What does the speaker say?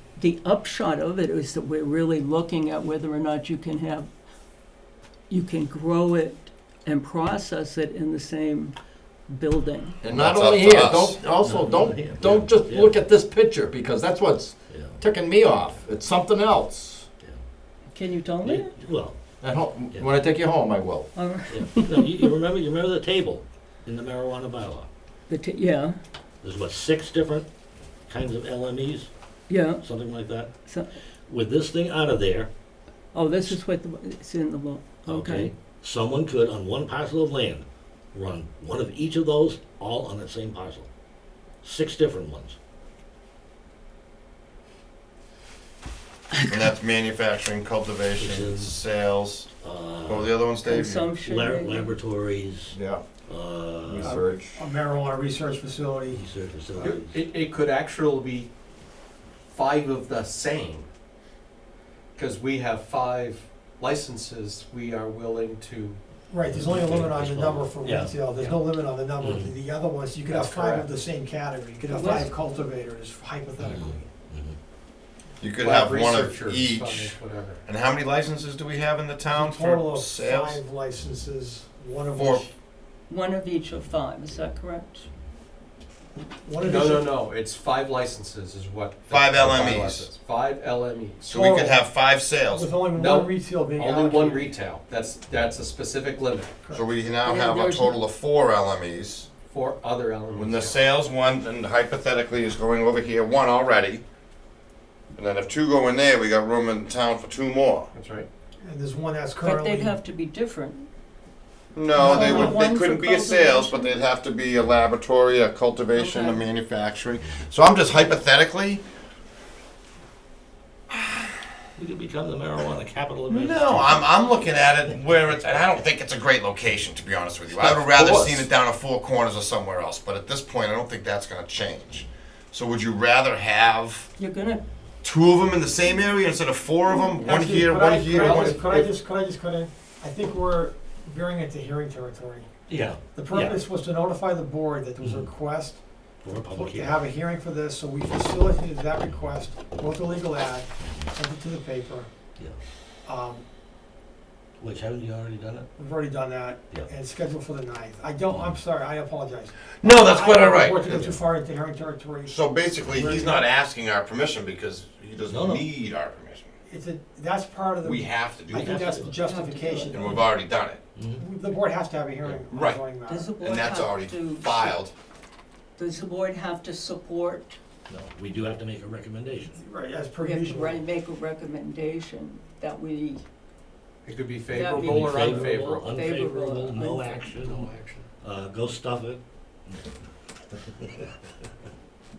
the upshot of it is that we're really looking at whether or not you can have, you can grow it and process it in the same building. And not That's up only to here, us. don't, also, No, yeah, don't, don't just yeah. look at this picture, because that's what's Yeah, ticking me off. It's something else. yeah. Can you tell me? You- Well, At home, Yeah. when I take you home, I will. All right. yeah. No, you, you remember, you remember the table in the marijuana bylaw? The t- yeah, There's what, six different kinds of LMEs, yeah. something like that? So, With this thing out of there, oh, this is what the, it's in the law. okay, someone could on one parcel of land run one of each of those all on the same parcel. Six different ones. And that's manufacturing, cultivation, Which is- sales. What were Uh, the other ones, Dave? Consumption. lab- maybe? laboratories, Yeah. uh, Research. a marijuana research facility. research facilities. It, it could actually be five of the same, because we have five licenses we are willing to, Right, there's only a limit on the number for Yeah. Mm-hmm. retail, there's no limit on the number of the other ones, you could have That's five of correct. the same category, you could have Yes. five cultivators hypothetically. Mhm. You could have lab one of researchers, each. five, whatever. And how many licenses do we have in the town Total for of sales? five licenses, one of Four. which, One of each of five, is that correct? one No, of no, these, no, it's five licenses is what. Five the bylaw LMEs. says. Five LMEs, So we could Total. have five sales. with only No, one retail being only one allocated. retail, that's, that's a specific limit So we now Yeah, have a there's- total of four LMEs. for other When the LMEs. sales one, and hypothetically is going over here, one already. And then if two go in there, we got room in town for two more. That's right. And there's one that's But they'd currently, have to be different. No, No, they no, would, one they for couldn't be a sales, but cultivation. they'd have to be a laboratory, a cultivation, a Okay. manufacturing. So I'm just hypothetically, We could become the marijuana capital of no, Massachusetts. I'm, I'm looking at it where it's, and I don't think it's a great location, to be honest with you. I would have Of rather course. seen it down at Four Corners or somewhere else, but at this point, I don't think that's gonna change. So would you rather have You're gonna, two of them in the same area instead of four of them? One Actually, here, could I- one could here, I one just- Could I just, could I just, could I, I think we're veering into hearing territory. Yeah. The Yeah. purpose was to notify the board that there was a Mm-hmm. Mhm. request For a public to hearing. have a hearing for this, so we facilitated that request, wrote the legal ad, sent it to the paper. Yeah. Um, Which, haven't you already done it? We've already done that, Yeah. and it's scheduled for the ninth. I don't, I'm sorry, I apologize. No, that's quite all I don't want to go right. too far into hearing territory. So basically, he's not asking our permission because he No, doesn't no. need our permission. It's a, that's part of We the, have to do I that, think that's the justification. and we've already done it. Mhm. The board has to have a hearing on Right. zoning matter. does the board And that's have already to- filed. Does the board have to support, No, we do have to make a recommendation. Right, as per we have to usual. re- make a recommendation that we, It could be That'd be favorable or Favorable, unfavorable. Unfavorable, no Favorable. action. No action. Uh, go stuff it.